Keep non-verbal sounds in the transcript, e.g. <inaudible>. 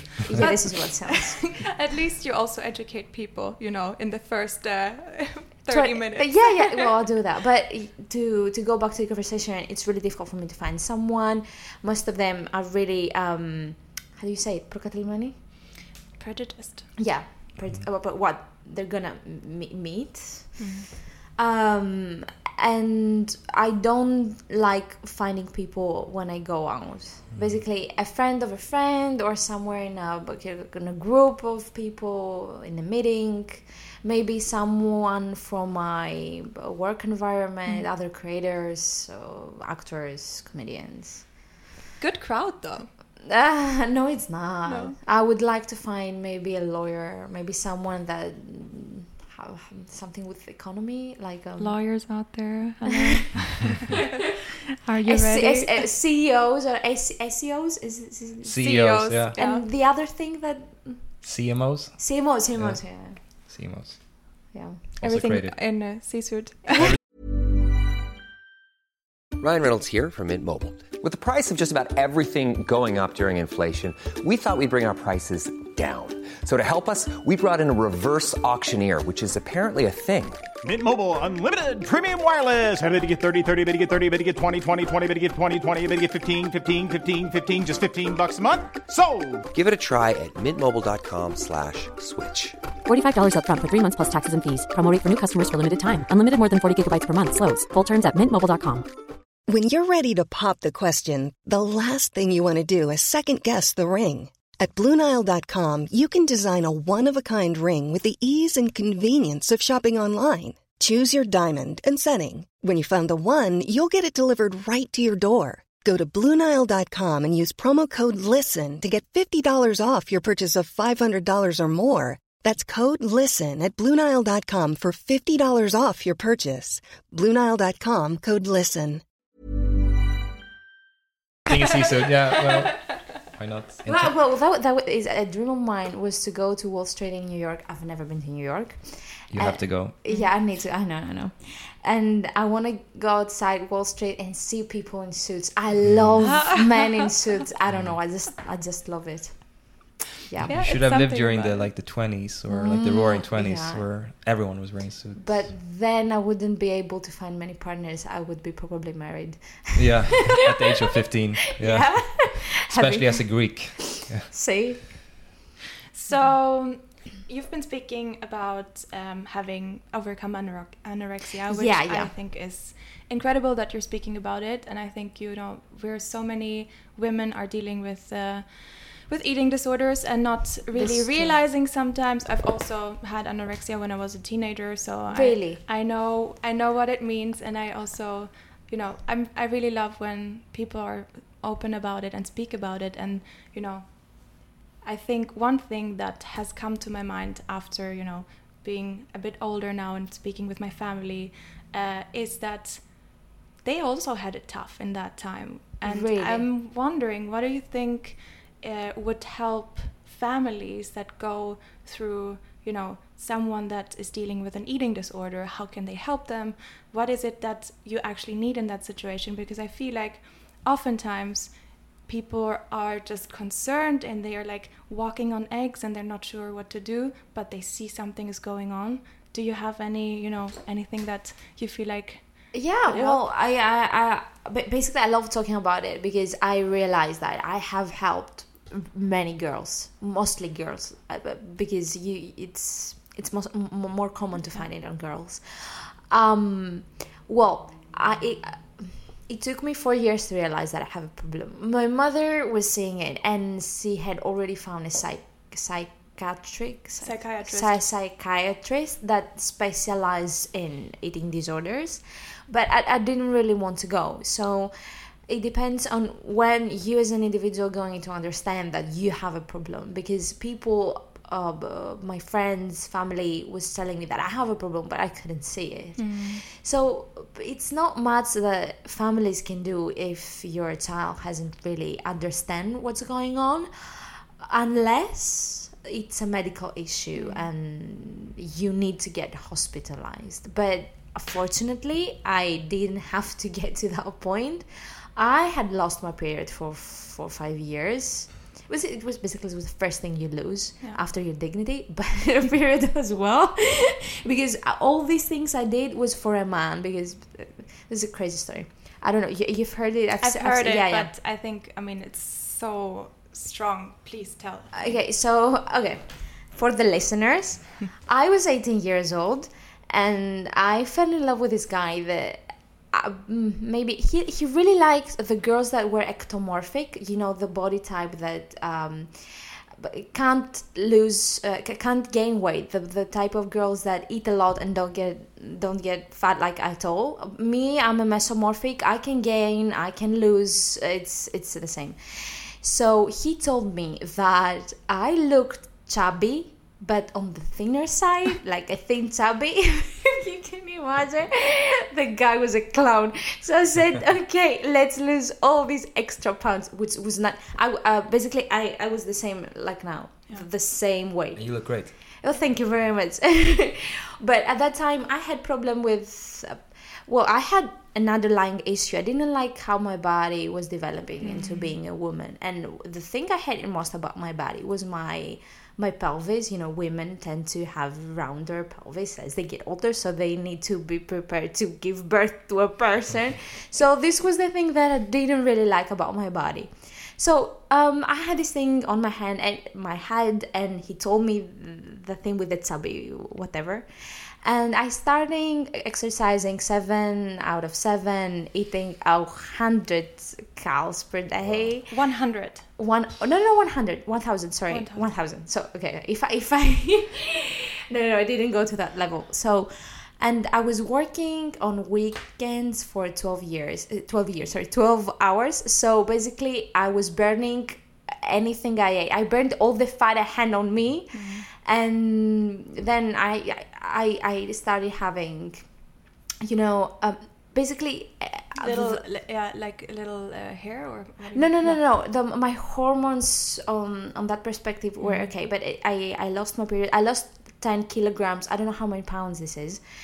yeah this is what sells <laughs> At least you also educate people, you know, in the first uh, <laughs> 30 minutes. Yeah, yeah. Well, I'll do that. But to to go back to the conversation, it's really difficult for me to find someone. Most of them are really um, how do you say it? Procatlimani? Prejudiced. Yeah. Pre- uh, But what they're gonna m- meet. Mm-hmm. Um, and I don't like finding people when I go out. Mm-hmm. Basically, a friend of a friend, or somewhere in a in a group of people in a meeting. Maybe someone from my work environment, mm-hmm. other creators, actors, comedians. Good crowd though. Uh, no, it's not. No. I would like to find maybe a lawyer, maybe someone that have something with economy, like um, Lawyers out there. <laughs> <laughs> Are you S- ready? S- uh, CEOs or S- SEOs is, is, is CEOs, yeah. and the other thing that CMOs? CMOs, CMOs, yeah, CMOs. yeah. Also Everything created. in a C-suit. Ryan Reynolds here from Mint Mobile. With the price of just about everything going up during inflation, we thought we'd bring our prices down. So to help us, we brought in a reverse auctioneer, which is apparently a thing. Mint Mobile unlimited premium wireless. Ready to get 30, 30, bit to get 30, bit to get 20, 20, 20, bit to get 20, 20, bit to get 15, 15, 15, 15 just 15 bucks a month. So, Give it a try at mintmobile.com slash switch. $45 upfront for three months plus taxes and fees. Promo rate for new customers for limited time. Unlimited more than 40 gigabytes per month. Slows. Full terms at mintmobile.com. When you're ready to pop the question, the last thing you want to do is second guess the ring. At Bluenile.com, you can design a one of a kind ring with the ease and convenience of shopping online. Choose your diamond and setting. When you find the one, you'll get it delivered right to your door. Go to Bluenile.com and use promo code LISTEN to get $50 off your purchase of $500 or more. That's code LISTEN at Bluenile.com for $50 off your purchase. Bluenile.com code LISTEN. Being a CISO, yeah, well, why not? Well, well that, that is a dream of mine was to go to Wall Street in New York. I've never been to New York. You have uh, to go. Yeah, I need to. I know, I know. And I want to go outside Wall Street and see people in suits. I mm. love men in suits. I don't know. I just, I just love it. Yeah. Yeah. You should have lived during the like the 20s or like the roaring 20s yeah. where everyone was wearing suits. But then I wouldn't be able to find many partners. I would be probably married. yeah, <laughs> at the age of 15. Yeah. <laughs> Especially as a Greek. See? So, you've been speaking about um, having overcome anore- anorexia, which Yeah, yeah. I think is incredible that you're speaking about it. And I think you know where so many women are dealing with. Uh, with eating disorders and not really This is true. realizing sometimes I've also had anorexia when I was a teenager so I- I, know I know what it means and I also you know I'm I really love when people are open about it and speak about it and you know I think one thing that has come to my mind after you know being a bit older now and speaking with my family uh, is that they also had it tough in that time, and Really? I'm wondering what do you think uh, would help families that go through you know someone that is dealing with an eating disorder how can they help them? What is it that you actually need in that situation? Because i feel like oftentimes people are just concerned and they are like walking on eggs and they're not sure what to do but they see something is going on. Do you have any you know anything that you feel like Yeah, well. I, I, I, ba- basically, I love talking about it because I realize that I have helped many girls, mostly girls, uh, because you, it's, it's most, m- more common to find it on girls. Um, well, I, it, it took me four years to realize that I have a problem. My mother was seeing it, and she had already found a psych, psychiatric Psychiatrist. psy- psychiatrist that specialized in eating disorders, but I, I didn't really want to go. So it depends on when you, as an individual, going to understand that you have a problem because people. Uh, my friends, family was telling me that I have a problem, but I couldn't see it. So it's not much that families can do if your child hasn't really understand what's going on, unless it's a medical issue and you need to get hospitalized. But fortunately, I didn't have to get to that point. I had lost my period for four five years. It was, it was basically it was the first thing you lose Yeah. after your dignity, <laughs> but your period as well. <laughs> because all these things I did was for a man. Because uh, this is a crazy story. I don't know. You, you've heard it. i've s- heard s- it yeah, yeah. i think i mean it's so strong please tell Okay, so okay, for the listeners, <laughs> I was 18 years old, and I fell in love with this guy that. Uh, maybe he, he really likes the girls that were ectomorphic you know the body type that um, can't lose uh, can't gain weight the, the type of girls that eat a lot and don't get don't get fat like at all. Me i'm a mesomorphic i can gain i can lose it's it's the same. So he told me that i looked chubby but on the thinner side <laughs> like a thin chubby <laughs> you can imagine the guy was a clown so i said <laughs> okay let's lose all these extra pounds which was not i uh, basically i i was the same like now the same weight You look great. Oh, thank you very much. <laughs> but at that time, I had problem with. Uh, well, I had an underlying issue. I didn't like how my body was developing into being a woman, and the thing I hated most about my body was my my pelvis. You know, women tend to have rounder pelvis as they get older, so they need to be prepared to give birth to a person. <laughs> So this was the thing that I didn't really like about my body. So um, I had this thing on my hand and my head, and he told me the thing with the chubby, whatever. And I started exercising seven out of seven, eating a hundred calories per day. 100. One no no one hundred one thousand sorry 1,000. one thousand. So okay if I if I <laughs> no no I didn't go to that level. So and I was working on weekends for twelve years. uh, Twelve years sorry twelve hours. So basically I was burning anything I ate. I burned all the fat I had on me, and then I I I started having, you know, um, basically. Little, yeah, like a little uh, hair or. you- no, no, no, no. The, my hormones on on that perspective were okay, but it, I I lost my period. I lost ten kilograms. I don't know how many pounds this is.